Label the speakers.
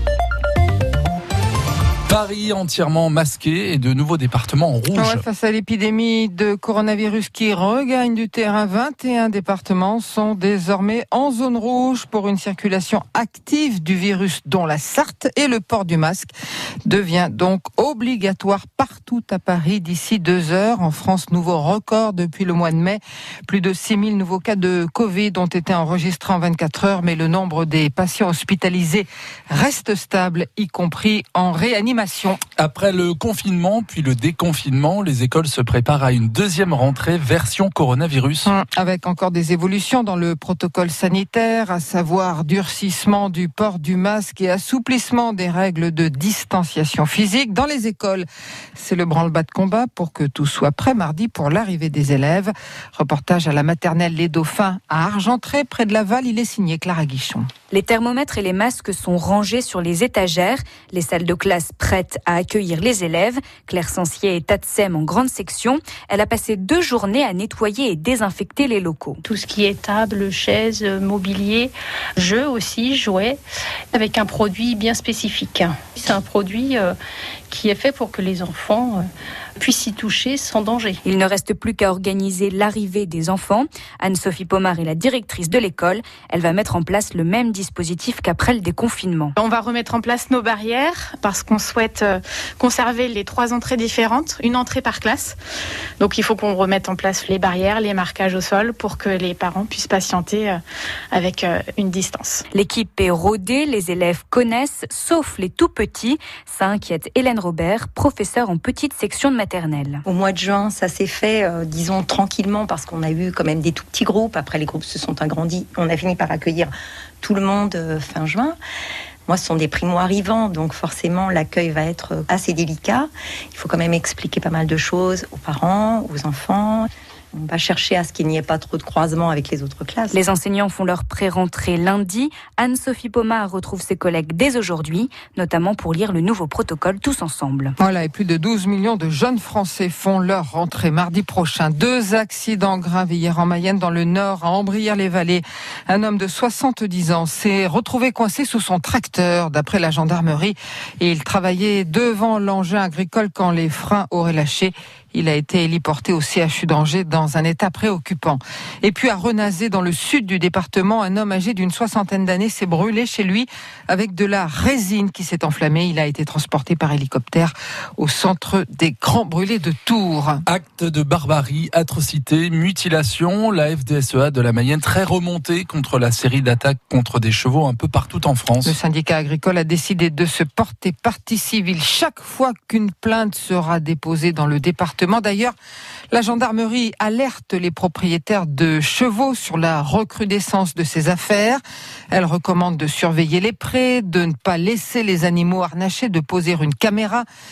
Speaker 1: Paris entièrement masqué et de nouveaux départements en rouge.
Speaker 2: face à l'épidémie de coronavirus qui regagne du terrain, 21 départements sont désormais en zone rouge pour une circulation active du virus dont la Sarthe et le port du masque devient donc obligatoire partout à Paris d'ici deux heures. En France, nouveau record depuis le mois de mai. Plus de 6000 nouveaux cas de Covid ont été enregistrés en 24 heures, mais le nombre des patients hospitalisés reste stable, y compris en réanimation. Libération.
Speaker 1: Après le confinement puis le déconfinement, les écoles se préparent à une deuxième rentrée version coronavirus. Hum,
Speaker 2: avec encore des évolutions dans le protocole sanitaire, à savoir durcissement du port du masque et assouplissement des règles de distanciation physique dans les écoles. C'est le branle-bas de combat pour que tout soit prêt mardi pour l'arrivée des élèves. Reportage à la maternelle Les Dauphins à Argentré, près de Laval. Il est signé Clara Guichon.
Speaker 3: Les thermomètres et les masques sont rangés sur les étagères. Les salles de classe prête à accueillir les élèves. Claire Sancier est ATSEM en grande section. Elle a passé deux journées à nettoyer et désinfecter les locaux.
Speaker 4: Tout ce qui est table, chaises, mobilier, jeux aussi, jouets, avec un produit bien spécifique. C'est un produit euh, qui est fait pour que les enfants euh, puissent y toucher sans danger.
Speaker 3: Il ne reste plus qu'à organiser l'arrivée des enfants. Anne-Sophie Pomar est la directrice de l'école. Elle va mettre en place le même dispositif qu'après le déconfinement.
Speaker 5: On va remettre en place nos barrières parce qu'on souhaite euh, conserver les trois entrées différentes, une entrée par classe. Donc il faut qu'on remette en place les barrières, les marquages au sol pour que les parents puissent patienter euh, avec une distance.
Speaker 3: L'équipe est rodée, les élèves connaissent, sauf les tout petits. Ça inquiète Hélène Robert, professeur en petite section de maternelle.
Speaker 6: Au mois de juin, ça s'est fait, euh, disons, tranquillement, parce qu'on a eu quand même des tout petits groupes. Après, les groupes se sont agrandis. On a fini par accueillir tout le monde euh, fin juin. Moi, ce sont des primo-arrivants, donc forcément, l'accueil va être euh, assez délicat. Il faut quand même expliquer pas mal de choses aux parents, aux enfants. On va chercher à ce qu'il n'y ait pas trop de croisement avec les autres classes.
Speaker 3: Les enseignants font leur pré-rentrée lundi. Anne-Sophie Pomar retrouve ses collègues dès aujourd'hui, notamment pour lire le nouveau protocole tous ensemble.
Speaker 2: Voilà, et plus de 12 millions de jeunes Français font leur rentrée mardi prochain. Deux accidents graves hier en Mayenne, dans le nord, à Ambrières-les-Vallées. Un homme de 70 ans s'est retrouvé coincé sous son tracteur, d'après la gendarmerie, et il travaillait devant l'engin agricole quand les freins auraient lâché. Il a été héliporté au CHU d'Angers dans un état préoccupant. Et puis à Renazé, dans le sud du département, un homme âgé d'une soixantaine d'années s'est brûlé chez lui avec de la résine qui s'est enflammée. Il a été transporté par hélicoptère au centre des grands brûlés de Tours.
Speaker 1: Acte de barbarie, atrocité, mutilation. La FDSEA de la Mayenne très remontée contre la série d'attaques contre des chevaux un peu partout en France.
Speaker 2: Le syndicat agricole a décidé de se porter partie civile chaque fois qu'une plainte sera déposée dans le département D'ailleurs, la gendarmerie alerte les propriétaires de chevaux sur la recrudescence de ces affaires. Elle recommande de surveiller les prés, de ne pas laisser les animaux harnachés, de poser une caméra,